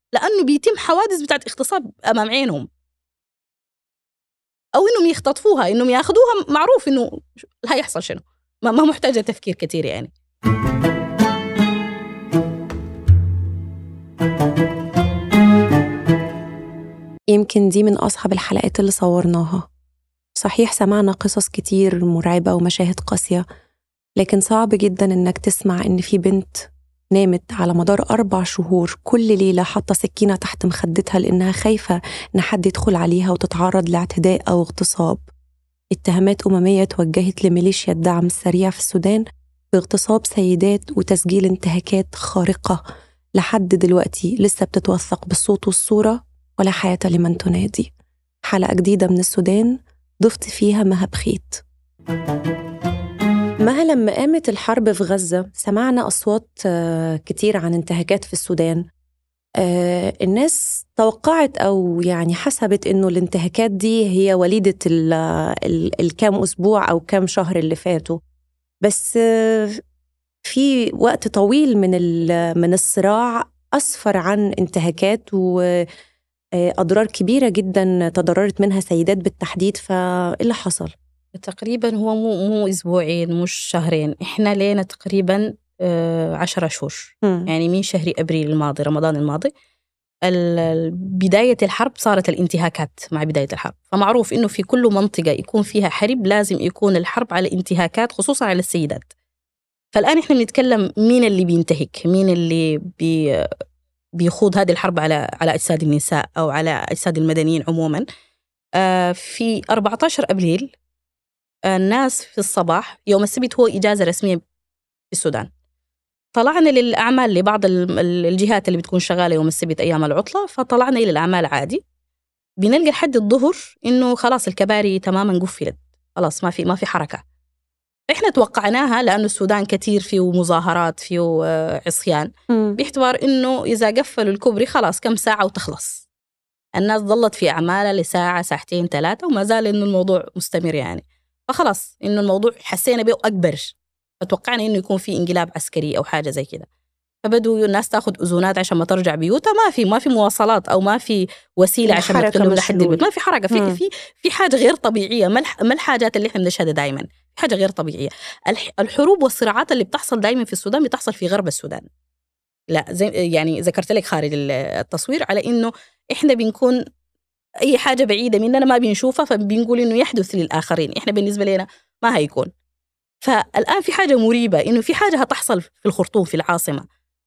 لأنه بيتم حوادث بتاعت اغتصاب أمام عينهم. أو إنهم يختطفوها إنهم ياخذوها معروف إنه هيحصل شنو. ما محتاجة تفكير كثير يعني. يمكن دي من أصعب الحلقات اللي صورناها. صحيح سمعنا قصص كتير مرعبة ومشاهد قاسية لكن صعب جدا إنك تسمع إن في بنت نامت على مدار أربع شهور كل ليلة حاطة سكينة تحت مخدتها لأنها خايفة إن حد يدخل عليها وتتعرض لاعتداء أو اغتصاب. اتهامات أممية توجهت لميليشيا الدعم السريع في السودان باغتصاب سيدات وتسجيل انتهاكات خارقة. لحد دلوقتي لسه بتتوثق بالصوت والصورة ولا حياة لمن تنادي. حلقة جديدة من السودان ضفت فيها مها بخيت مها لما قامت الحرب في غزة؟ سمعنا أصوات آه، كتير عن انتهاكات في السودان. آه، الناس توقعت أو يعني حسبت إنه الانتهاكات دي هي وليدة الكام أسبوع أو كام شهر اللي فاتوا. بس آه، في وقت طويل من من الصراع أسفر عن انتهاكات وأضرار كبيرة جدا تضررت منها سيدات بالتحديد. فإيه اللي حصل؟ تقريبا هو مو مو أسبوعين مش شهرين. إحنا لينا تقريبا آه، عشرة شهور. يعني من شهر أبريل الماضي رمضان الماضي. بداية الحرب صارت الانتهاكات مع بداية الحرب. فمعروف إنه في كل منطقة يكون فيها حرب لازم يكون الحرب على انتهاكات خصوصا على السيدات. فالآن إحنا بنتكلم مين اللي بينتهك؟ مين اللي بي بيخوض هذه الحرب على على أجساد النساء أو على أجساد المدنيين عموما؟ آه، في 14 أبريل الناس في الصباح يوم السبت هو إجازة رسمية في السودان. طلعنا للأعمال لبعض الجهات اللي بتكون شغالة يوم السبت أيام العطلة فطلعنا إلى الأعمال عادي. بنلقى لحد الظهر إنه خلاص الكباري تماما قفلت. خلاص ما في ما في حركة. إحنا توقعناها لأنه السودان كثير فيه مظاهرات فيه آه، عصيان. باعتبار إنه إذا قفلوا الكوبري خلاص كم ساعة وتخلص. الناس ظلت في أعمالها لساعة ساعتين ثلاثة وما زال إنه الموضوع مستمر يعني. فخلاص إنه الموضوع حسينا به اكبر فتوقعنا إنه يكون في انقلاب عسكري أو حاجة زي كده. فبدوا الناس تاخذ أذونات عشان ما ترجع بيوتها. ما في ما في مواصلات أو ما في وسيلة عشان يدخلوا لحد البيت. ما في حركة. في في في حاجة غير طبيعية. ما الحاجات اللي إحنا بنشهدها دائما حاجة غير طبيعية. الحروب والصراعات اللي بتحصل دائما في السودان بتحصل في غرب السودان. لا زي يعني ذكرت لك خارج التصوير على إنه إحنا بنكون أي حاجة بعيدة مننا ما بنشوفها فبنقول إنه يحدث للآخرين. إحنا بالنسبة لنا ما هيكون. فالآن في حاجة مريبة إنه في حاجة هتحصل في الخرطوم في العاصمة.